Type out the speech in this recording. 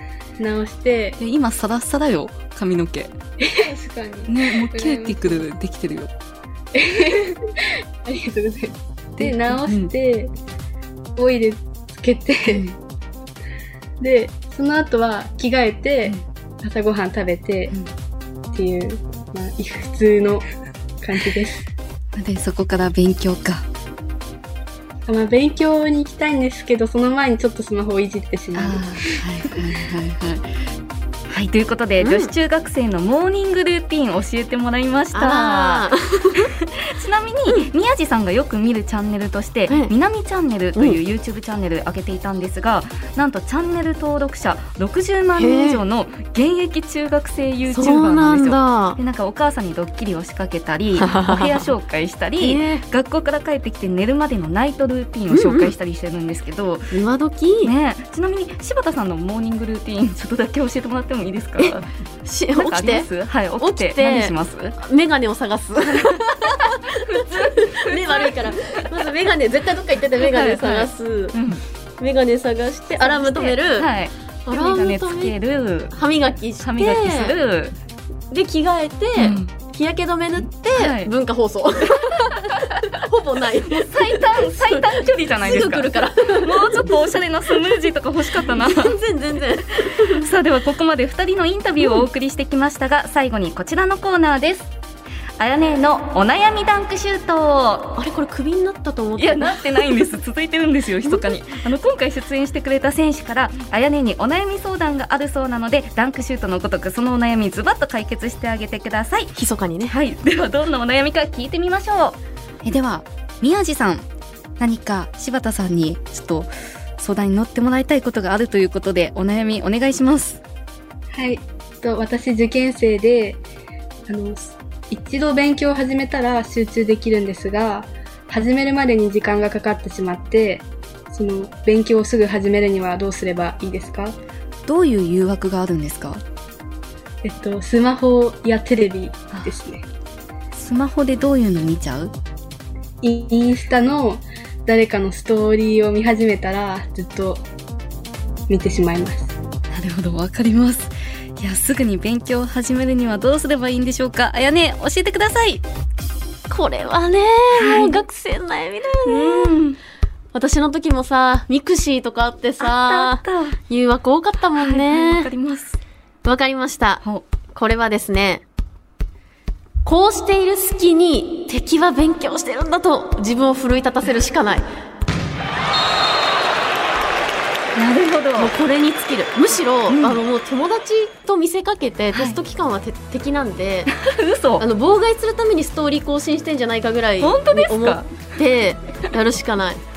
直して、で今サラッサラよ、髪の毛。確かに。ね、もうキューティクルできてるよ。ありがとうございます。で、直して、オイルつけうて、ん、で、その後は着替えて、朝ごはん食べて、うんっていう、まあ、普通の感じです。 で、そこから勉強か。まあ、勉強に行きたいんですけど、その前にちょっとスマホをいじってしあーまう。はいはいはいはい。はい、ということで、うん女子中学生のモーニングルーティーン教えてもらいました。あらちなみに宮地さんがよく見るチャンネルとしてうん「みなみチャンネル」という YouTube チャンネル上げていたんですがなんとチャンネル登録者60万人以上の現役中学生 YouTuber なんですよ。だで。なんかお母さんにドッキリを仕掛けた りお部屋紹介したり、ええ学校から帰ってきて寝るまでのナイトルーティンを紹介したりしてるんですけど、今時、ね、ちなみに柴田さんのモーニングルーティンちょっとだけ教えてもらってもいいです かし起なんかあきりまてすはい、起きて起きて何しますメガネを探す。目悪いからまずメガネ絶対どっか行っててメガネ探すうんメガネ探してアラーム止める、はい、アメラームガネ止つめける歯磨きして歯磨きする、で着替えて、うん日焼け止め塗って、はい文化放送 ほぼないもう最短最短距離じゃないですすぐ来かる からもうちょっとおしゃれなスムージーとか欲しか ったな全然全然さあではここまで2人のインタビューをお送りしてきましたが、最後にこちらのコーナーですあやねえのお悩みダンクシュートあれこれクビになったと思っいてやなってないんです続いてるんですよ密かに あの今回出演してくれた選手からあやねえにお悩み相談があるそうなのでダンクシュートのごとくそのお悩みズバッと解決してあげてください密かにねはい、 ではどんなお悩みか聞いてみましょう。えでは宮地さん、何か柴田さんにちょっと相談に乗ってもらいたいことがあるということでお悩みお願いします。はい。と私、受験生で、あの、一度勉強を始めたら集中できるんですが、始めるまでに時間がかかってしまって、その、勉強をすぐ始めるにはどうすればいいですかどういう誘惑があるんですか。えっと、スマホやテレビですね。スマホでどういうの見ちゃう？イインスタの誰かのストーリーを見始めたら、ずっと見てしまいます。なるほどわかります。いやすぐに勉強を始めるにはどうすればいいんでしょうかあやね教えてくださいこれはね、もう学生の悩みだよね、うん私の時もさミクシーとかあってあっさたあっ誘惑多かったもたんはいわねかりますわかりましたほこれはですねこうしている隙に敵は勉強してるんだと自分を奮い立たせるしかないもなるほどうこれに尽きるむしろ、うんあのもう友達と見せかけてはテいスト期間はて、敵なん で嘘あの妨害するためにストーリー更新してんじゃないかぐらい本当ですか思ってやるしかない